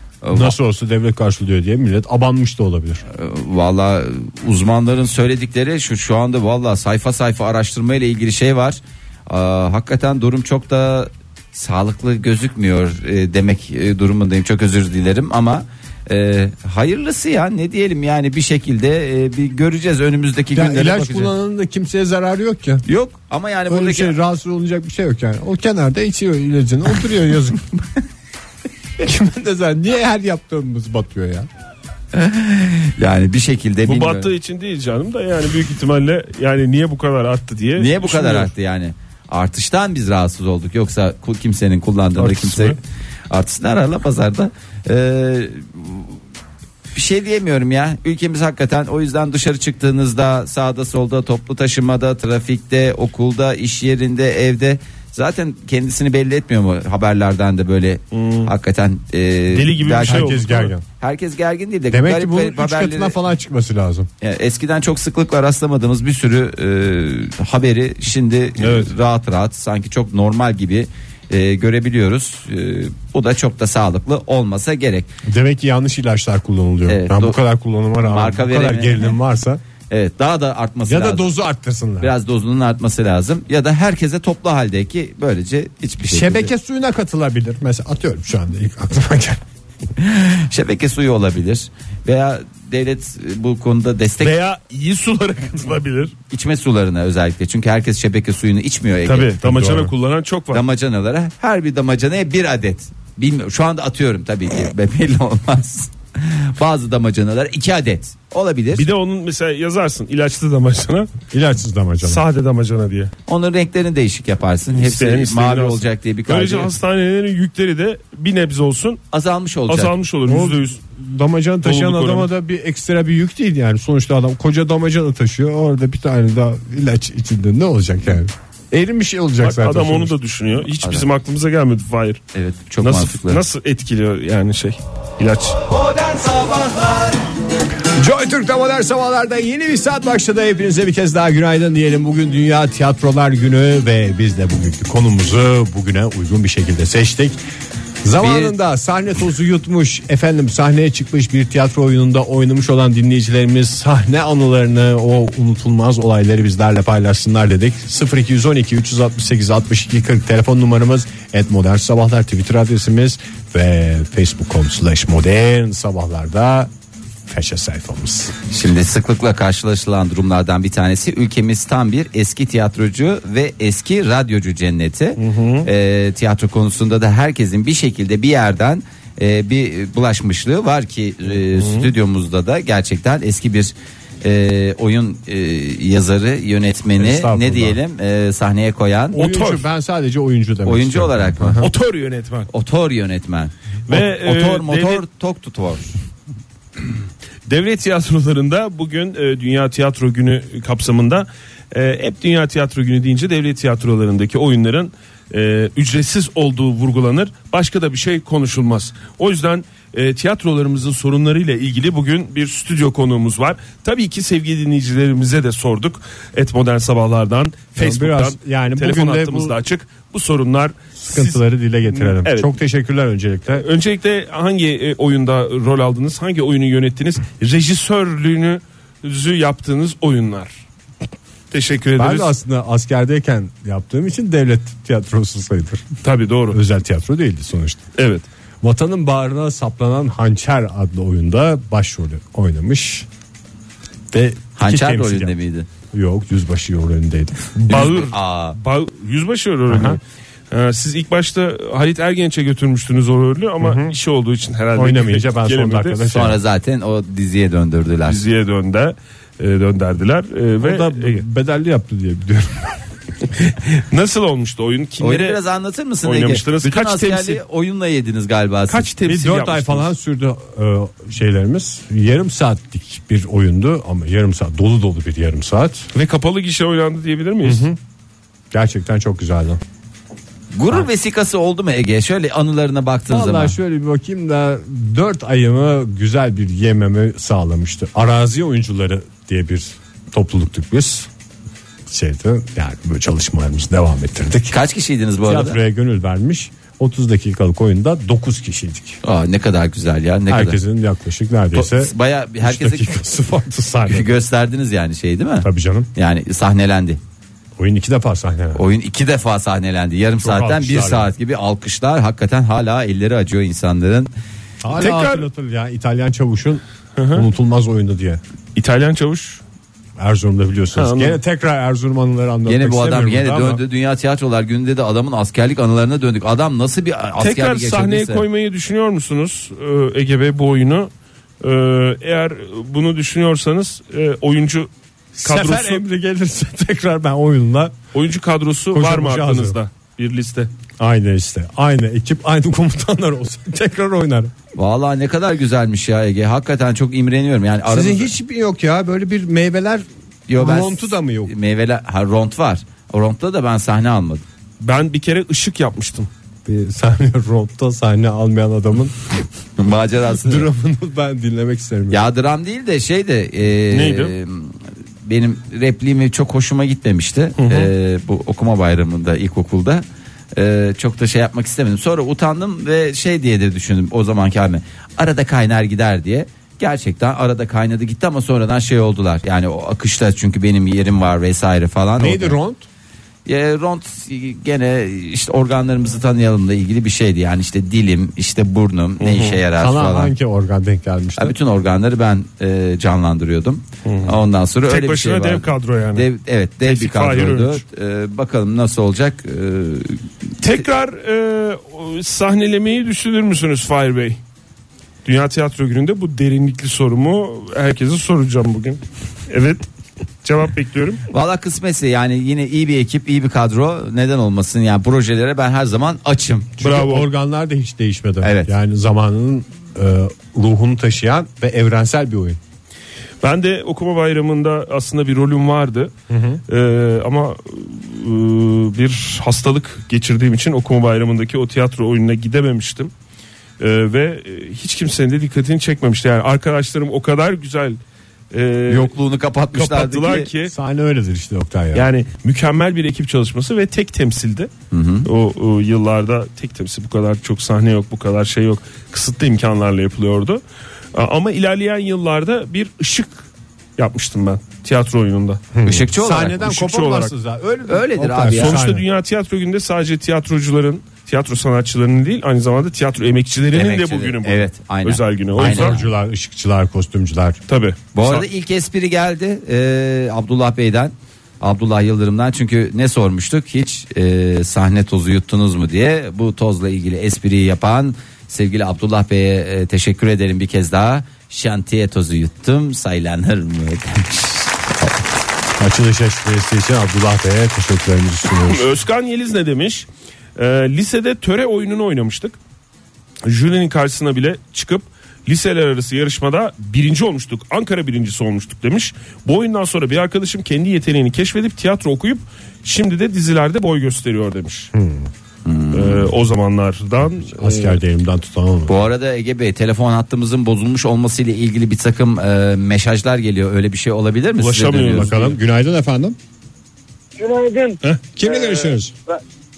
Nasıl olsa devlet karşılıyor diye millet abanmış da olabilir. Ee, Valla uzmanların söyledikleri şu şu anda valla sayfa sayfa araştırma ile ilgili şey var. Aa, hakikaten durum çok da sağlıklı gözükmüyor e, demek e, durumundayım. Çok özür dilerim ama e, hayırlısı ya ne diyelim yani bir şekilde e, bir göreceğiz önümüzdeki Yani günlere ilaç bakacağız. E, kullananın da kimseye zararı yok ya. Yok ama yani Öyle bir buradaki şey rahatsız olacak bir şey yok yani. O kenarda içiyor ilacını oturuyor yazık. Kimin de sen niye her yaptığımız batıyor ya? yani bir şekilde Bu bilmiyorum. battığı için değil canım da yani büyük ihtimalle yani niye bu kadar arttı diye. Niye bu kadar düşünüyorum. arttı yani? Artıştan biz rahatsız olduk. Yoksa ku- kimsenin kullandığında Artısı kimse mı? artısını ararla pazarda. Ee, bir şey diyemiyorum ya. Ülkemiz hakikaten o yüzden dışarı çıktığınızda sağda solda toplu taşımada, trafikte, okulda, iş yerinde, evde zaten kendisini belli etmiyor mu haberlerden de böyle Hmm. hakikaten e, Deli gibi bir belki- şey oldu. Herkes gergin. Herkes gergin değil de Demek garip ki bunun garip üç katına haberleri- falan çıkması lazım. yani eskiden çok sıklıkla rastlamadığımız bir sürü e, haberi şimdi e, Evet. rahat rahat sanki çok normal gibi e, görebiliyoruz. E, bu da çok da sağlıklı olmasa gerek. Demek ki yanlış ilaçlar kullanılıyor. Evet, ben do- bu kadar kullanıma rağmen Marka bu kadar verimi. gerilim varsa Evet daha da artması ya da lazım. dozu arttırsınlar. Biraz dozunun artması lazım ya da herkese toplu haldeki böylece hiçbir şey. Şebeke suyuna katılabilir. Mesela atıyorum şu anda ilk aklıma gel. Şebeke suyu olabilir veya devlet e, bu konuda destek Veya iyi sulara katılabilir. içme sularına özellikle. Çünkü herkes şebeke suyunu içmiyor. Ege. Tabii damacana Doğru. kullanan çok var. damacanalara her bir damacanaya bir adet. Bilmiyorum şu anda atıyorum tabii ki Be- belli olmaz. Bazı damacanalar iki adet olabilir. bir de onun mesela yazarsın ilaçlı damacana, İlaçsız damacana. sade damacana diye. Onun renklerini değişik yaparsın. Hepsi İsteyen isteğini mavi alsın. olacak diye bir Böylece kaygı hastanelerin yükleri de bir nebze olsun azalmış olacak. azalmış olur O yüzde yüz. Damacana taşıyan Doluluk adama oranı. da bir ekstra bir yük değil yani. Sonuçta adam koca damacana taşıyor. Orada bir tane daha ilaç içinde ne olacak yani? Erimiş şey olacak Bak zaten. adam onu sonuçta. da düşünüyor. Hiç bizim aklımıza gelmedi Fahir. Evet çok Nasıl mantıklı. nasıl etkiliyor yani şey ilaç? Modern Sabahlar Joy Türk'te modern sabahlarda yeni bir saat başladı. Hepinize bir kez daha günaydın diyelim. Bugün Dünya Tiyatrolar Günü ve biz de bugünkü konumuzu bugüne uygun bir şekilde seçtik. Zamanında sahne tozu yutmuş, efendim sahneye çıkmış bir tiyatro oyununda oynamış olan dinleyicilerimiz sahne anılarını, o unutulmaz olayları bizlerle paylaşsınlar dedik. 0212 368 62 40 telefon numaramız et modern sabahlar twitter adresimiz ve facebook.com slash modern sabahlarda feşe sayfamız. Şimdi sıklıkla karşılaşılan durumlardan bir tanesi ülkemiz tam bir eski tiyatrocu ve eski radyocu cenneti. Ee, tiyatro konusunda da herkesin bir şekilde bir yerden e, bir bulaşmışlığı var ki e, stüdyomuzda da gerçekten eski bir e, oyun e, yazarı, yönetmeni ne Estağfurullah. diyelim e, sahneye koyan Oyuncu, ben sadece oyuncu demek oyuncu istiyorum. olarak mı? Otör yönetmen. Otor yönetmen. Ve, Ot- otor, e, motor, devlet- tok tutor. Devlet tiyatrolarında bugün e, Dünya Tiyatro Günü kapsamında e, hep Dünya Tiyatro Günü deyince devlet tiyatrolarındaki oyunların e, ücretsiz olduğu vurgulanır. Başka da bir şey konuşulmaz. O yüzden e, tiyatrolarımızın sorunlarıyla ilgili bugün bir stüdyo konuğumuz var. Tabii ki sevgili dinleyicilerimize de sorduk. Et Modern Sabahlardan, Facebook'tan, biraz yani telefon bugün de hattımız bu- da açık. Bu sorunlar siz- Sıkıntıları dile getirelim. Evet. Çok teşekkürler öncelikle. Ee, Öncelikle hangi e, oyunda rol aldınız? Hangi oyunu yönettiniz? Rejisörlüğünüzü yaptığınız oyunlar. Teşekkür Ben de ederiz. aslında askerdeyken yaptığım için devlet tiyatrosu sayılır. Tabii doğru. Özel tiyatro değildi sonuçta. Evet. Vatanın bağrına saplanan Hançer adlı oyunda başrolü oynamış. Ve iki Hançer temsil rolünde yaptı. miydi? Yok yüzbaşı rolündeydi. Bağır. Aa. Bağır- Yüzbaşı rolü. Ee, Siz ilk başta Halit Ergenç'e götürmüştünüz o rolü ama işi olduğu için herhalde Oynamayınca ben gelemedi. sonunda arkadaş- Sonra zaten o diziye döndürdüler. diziye dönde e, dönderdiler E, O ve da e, bedelli yaptı diye biliyorum. nasıl olmuştu oyun? Oyunu Kimlere biraz anlatır mısın oynamıştınız? Ege? Bütün Kaç askerliği temsil? oyunla yediniz galiba siz. kaç Biz tepsi 4 ay falan sürdü e, şeylerimiz. Yarım saatlik bir oyundu ama yarım saat dolu dolu bir yarım saat. ve kapalı gişe oynandı diyebilir miyiz? Gerçekten çok güzeldi. Gurur vesikası oldu mu Ege? Şöyle anılarına baktığın zaman. Vallahi şöyle bir bakayım da 4 ayımı güzel bir yememe sağlamıştı. Arazi oyuncuları diye bir topluluktuk biz. Şeydi yani böyle çalışmalarımızı devam ettirdik. Kaç kişiydiniz bu arada? Tiyatroya gönül vermiş 30 dakikalık oyunda 9 kişiydik. Aa, ne kadar güzel ya ne Herkesin yaklaşık kadar. neredeyse To- Baya herkese... herkese dakikası vardı sahnede. gösterdiniz yani şey değil mi? Tabii canım Yani sahnelendi. oyun iki defa sahnelendi. Oyun iki defa sahnelendi. Yarım Çok saatten alkışlar bir ya. saat gibi alkışlar. Hakikaten hala elleri acıyor insanların. Hala Tekrar- hatırlatır ya İtalyan Çavuş'un unutulmaz oyunu diye. İtalyan çavuş Erzurum'da biliyorsunuz. Ha, anladım. gene tekrar Erzurum anıları anlatmak Yine bu adam yine istemiyorum burada ama- döndü. Dünya Tiyatrolar Günü'nde de adamın askerlik anılarına döndük. Adam nasıl bir askerlik Tekrar sahneye yaşadıysa. koymayı düşünüyor musunuz e, Ege Bey bu oyunu? E, Eğer bunu düşünüyorsanız e, oyuncu kadrosu Sefer emri gelirse tekrar ben oyunla oyuncu kadrosu Koşa var mı koşa aklınızda? Bir liste. aynı işte aynı ekip aynı komutanlar olsun tekrar oynarım. Vallahi ne kadar güzelmiş ya Ege. Hakikaten çok imreniyorum. Yani aranızda... Sizin hiç mi şey yok ya böyle bir meyveler Yo, ben- montu da mı yok? Meyveler ha, ront var. O rontta da ben sahne almadım. Ben bir kere ışık yapmıştım. Bir sahne rompta sahne almayan adamın Macerası. dramını ben dinlemek isterim. ya dram değil de şey de e, Neydi? e, benim repliğimi çok hoşuma gitmemişti. E, bu okuma bayramında ilkokulda. E, çok da şey yapmak istemedim. Sonra utandım ve şey diye de düşündüm o zamanki halime. Arada kaynar gider diye. Gerçekten arada kaynadı gitti ama sonradan şey oldular. Yani o akışta çünkü benim yerim var vesaire falan. Neydi Oldu. rond? E, ront gene işte organlarımızı tanıyalımla ilgili bir şeydi. Yani işte dilim, işte burnum ne işe yarar Sana falan. hangi organ denk gelmişti? Ha, bütün organları ben e, canlandırıyordum. Ondan sonra Tek öyle bir şey başına dev vardı. kadro yani. Dev- evet dev bir Tevfik Fahir kadroydu. Öğünç. E, bakalım nasıl olacak. E, Tekrar e, o- sahnelemeyi düşünür müsünüz Fahir Bey? Dünya Tiyatro Günü'nde bu derinlikli sorumu herkese soracağım bugün. Evet. Cevap bekliyorum. Valla kısmetse yani yine iyi bir ekip, iyi bir kadro. Neden olmasın yani projelere ben her zaman açım. Çünkü Bravo. organlar da hiç değişmedi. Evet. Yani zamanının e, ruhunu taşıyan ve evrensel bir oyun. Ben de okuma bayramında aslında bir rolüm vardı. Ee, ama e, bir hastalık geçirdiğim için okuma bayramındaki o tiyatro oyununa gidememiştim. Ee, ve e, hiç kimsenin de dikkatini çekmemişti. Yani arkadaşlarım o kadar güzel e, Yokluğunu kapatmışlardı kapattılar ki, ki Sahne öyledir işte Oktay ya. yani mükemmel bir ekip çalışması ve tek temsildi. O, o yıllarda tek temsil bu kadar çok sahne yok, bu kadar şey yok. Kısıtlı imkanlarla yapılıyordu. A- Ama ilerleyen yıllarda bir ışık yapmıştım ben tiyatro oyununda. ışıkçı olarak. Sahneden ışıkçı kopamazsınız ha. Öyledir, Öyledir abi ya. Sonuçta Sahne. Dünya Tiyatro Günü'nde sadece tiyatrocuların, tiyatro sanatçılarının değil aynı zamanda tiyatro emekçilerinin de Emekçilerin, bugünü bu. evet, aynen. Özel günü. O Aynen. yüzden Kurucular, ışıkçılar, kostümcüler. tabii. Bu arada ilk espri geldi e, Abdullah Bey'den. Abdullah Yıldırım'dan çünkü ne sormuştuk hiç e, sahne tozu yuttunuz mu diye bu tozla ilgili espriyi yapan sevgili Abdullah Bey'e e, teşekkür edelim bir kez daha şantiye tozu yuttum saylanır mı demiş. Açılış esprisi için Abdullah Bey'e teşekkürlerimizi sunuyoruz. Özkan Yeliz ne demiş? Ee, lisede töre oyununu oynamıştık. Jürinin karşısına bile çıkıp liseler arası yarışmada birinci olmuştuk. Ankara birincisi olmuştuk demiş. Bu oyundan sonra bir arkadaşım kendi yeteneğini keşfedip tiyatro okuyup şimdi de dizilerde boy gösteriyor demiş. Hmm. Ee, o zamanlardan e, Asker de elimden tutan olmadı. Bu arada Ege Bey telefon hattımızın bozulmuş olmasıyla ilgili bir takım e, mesajlar geliyor öyle bir şey olabilir mi? Size Ulaşamıyorum dönüyoruz. Bakalım günaydın efendim. Günaydın. Kimle Ee, görüşüyoruz? ben-